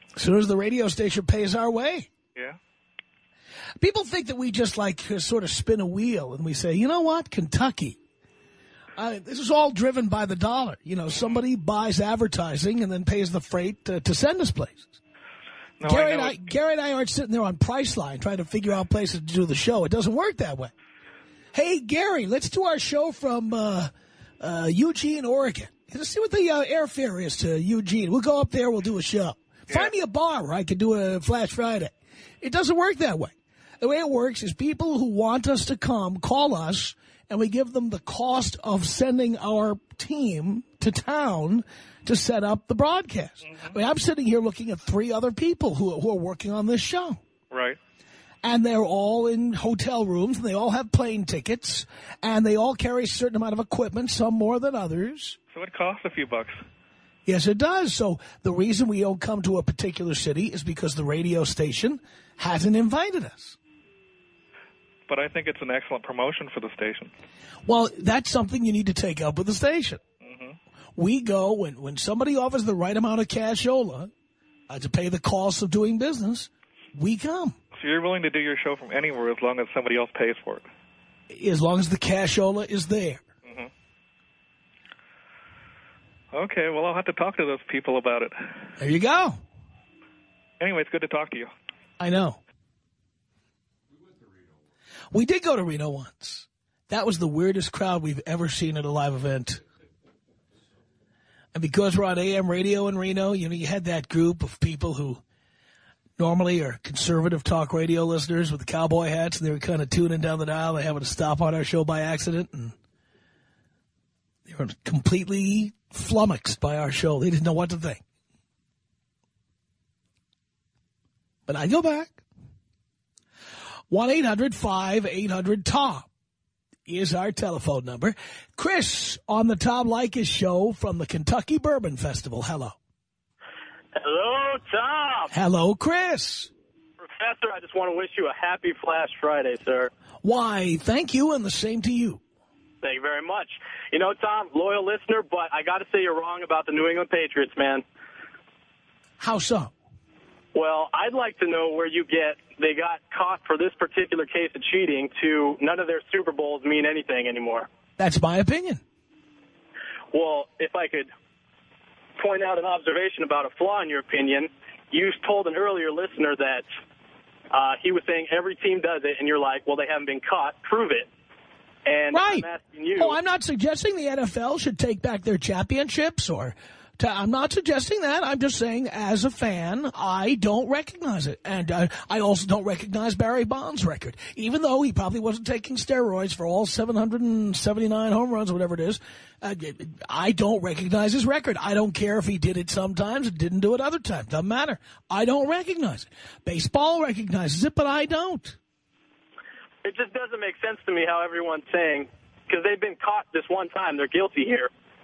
As soon as the radio station pays our way. Yeah. People think that we just like uh, sort of spin a wheel and we say, you know what, Kentucky. Uh, this is all driven by the dollar. You know, somebody buys advertising and then pays the freight to, to send us places. No, Gary, I and I, Gary and I aren't sitting there on Priceline trying to figure out places to do the show. It doesn't work that way. Hey, Gary, let's do our show from uh, uh, Eugene, Oregon. Let's see what the uh, airfare is to Eugene. We'll go up there. We'll do a show. Find me a bar where I can do a Flash Friday. It doesn't work that way. The way it works is people who want us to come call us, and we give them the cost of sending our team to town to set up the broadcast. I mean, I'm sitting here looking at three other people who, who are working on this show. Right. And they're all in hotel rooms, and they all have plane tickets, and they all carry a certain amount of equipment, some more than others. So it costs a few bucks. Yes, it does. So the reason we don't come to a particular city is because the radio station hasn't invited us. But I think it's an excellent promotion for the station. Well, that's something you need to take up with the station. We go when when somebody offers the right amount of cashola, uh, to pay the cost of doing business, we come. So you're willing to do your show from anywhere as long as somebody else pays for it? As long as the cashola is there. hmm Okay, well, I'll have to talk to those people about it. There you go. Anyway, it's good to talk to you. I know. We did go to Reno once. That was the weirdest crowd we've ever seen at a live event. And because we're on AM radio in Reno, you know, you had that group of people who normally are conservative talk radio listeners with the cowboy hats, and they were kind of tuning down the dial. They happened to stop on our show by accident, and they were completely flummoxed by our show. They didn't know what to think. But I go back. 1-800-5800-TOM is our telephone number. Chris on the Tom Leykis show from the Kentucky Bourbon Festival. Hello. Hello, Tom. Hello, Chris. Professor, I just want to wish you a happy Flash Friday, sir. Why, thank you, and the same to you. Thank you very much. You know, Tom, loyal listener, but I got to say you're wrong about the New England Patriots, man. How so? Well, I'd like to know where you get they got caught for this particular case of cheating to none of their Super Bowls mean anything anymore. That's my opinion. Well, if I could point out an observation about a flaw in your opinion, you told an earlier listener that uh, he was saying every team does it, and you're like, well, they haven't been caught. Prove it. And right. I'm asking you. Oh, I'm not suggesting the NFL should take back their championships or... To, I'm not suggesting that. I'm just saying, as a fan, I don't recognize it. And uh, I also don't recognize Barry Bonds' record. Even though he probably wasn't taking steroids for all 779 home runs whatever it is, uh, I don't recognize his record. I don't care if he did it sometimes and didn't do it other times. Doesn't matter. I don't recognize it. Baseball recognizes it, but I don't. It just doesn't make sense to me how everyone's saying, because they've been caught this one time, they're guilty here.